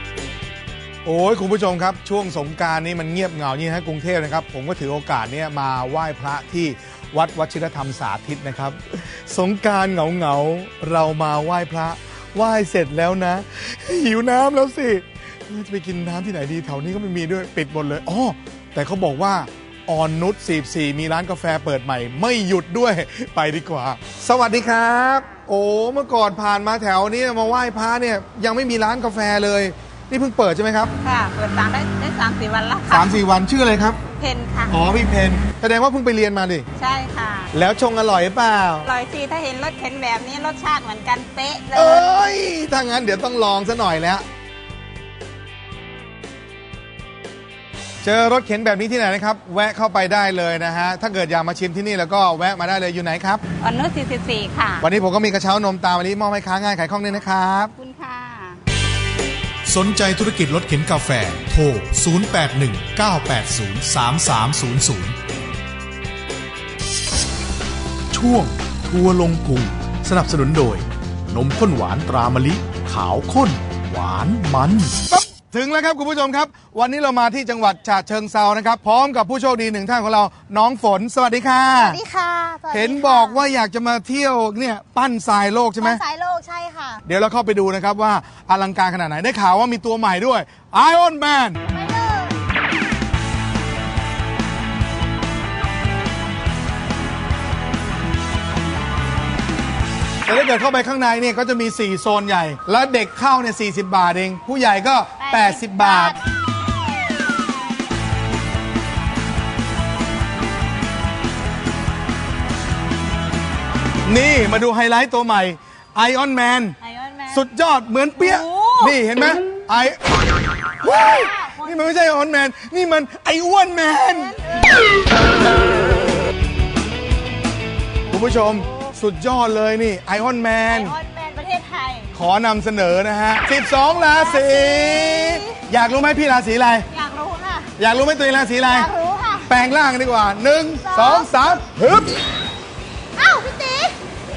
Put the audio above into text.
โอ้ยคุณผู้ชมครับ ช่วงสงกรารนี้มันเงียบเหงานี่ฮะกรุงเทพนะครับ ผมก็ถือโอกาสเนี้ยมาไหว้พระที่วัดวชิรธรรมสาธิตนะครับ สงกรารเหงาเหงาๆเรามาไหว้พระไหว้เสร็จแล้วนะ หิวน้ำแล้วสิ จะไปกินน้ำที่ไหนดีแถวนี้ก็ไม่มีด้วยปิดหมดเลยอ๋อแต่เขาบอกว่า ออนนุช44 มีร้านกาแฟเปิดใหม่ ไม่หยุดด้วยไปดีกว่า สวัสดีครับ โอ้เมื่อก่อนผ่านมาแถวนี้มาไหว้พระเนี่ยยังไม่มีร้านกาแฟเลย นี่เพิ่งเปิดใช่ไหมครับค่ะ เปิดร้านได้ได้สามสี่วันแล้วสาค่ะมสี่วันชื่ออะไรครับเพนค่ะ อ๋อพี่เพนแสดงว่าเพิ่งไปเรียนมาดิใช่ค่ะแล้วชงอร่อยหรือเปล่าอร่อยสิถ้าเห็นรถเข็นแบบนี้รสชาติเหมือนกันเป๊ะเลเอ้ยยถ้างั้นเดี๋ยวต้องลองซะหน่อยแล้ว เจอรถเข็นแบบนี้ที่ไหนนะครับ แวะเข้าไปได้เลยนะฮะ ถ้าเกิดอยากมาชิมที่นี่แล้วก็แวะมาได้เลยอยู่ไหนครับอนุ44 ค่ะ วันนี้ผมก็มีกระเช้านมตามวันนี้มอบให้ค้าง่ายขายคล่องด้วยนะครับ ขอบคุณค่ะ สนใจธุรกิจรถเข็นกาแฟ โทร 0819803300 ช่วง ทัวร์ลงพุงสนับสนุนโดย นมข้นหวานตรามะลิ ขาวข้น หวานมัน ปั๊บ ถึงแล้วครับคุณผู้ชมครับ วันนี้เรามาที่จังหวัดฉะเชิงเซานะครับ พร้อมกับผู้โชคดีหนึ่งท่านของเราน้องฝนสวัสดีค่ะ สวัสดีค่ะสวัสดีเห็นค่ะบอกว่าอยากจะมาเที่ยวเนี่ยปั้นทรายโลกใช่ไหมบ้านสายโลกใช่ค่ะ เดี๋ยวเราเข้าไปดูนะครับว่าอลังการขนาดไหนได้ข่าวว่ามีตัวใหม่ด้วย Iron Man ไปเลย แต่ถ้าเกิดเข้าไปข้างในเนี่ยก็จะมี 4 โซนใหญ่ แล้วเด็กเข้าเนี่ย40 บาทเอง ผู้ใหญ่ก็ 80 บาท นี่มาดูไฮไลท์ตัวใหม่ Iron Man Iron Man สุดยอดเหมือนเปี้ยโอ้นี่เห็นไหมไอว้ายนี่มันไม่ใช่ออนแมน นี่มันไออ้วนแมน คุณผู้ชมสุดยอดเลยนี่ไอออนแมไอนออน ขอนำเสนอนะฮะ 12 ราศี อยากรู้ไหมพี่ราศีอะไร อยากรู้ค่ะ อยากรู้ไหมตัวเองราศีอะไร อยากรู้ค่ะ แปลงร่างดีกว่า 1 2 3ฮึบอ้าวพี่ตี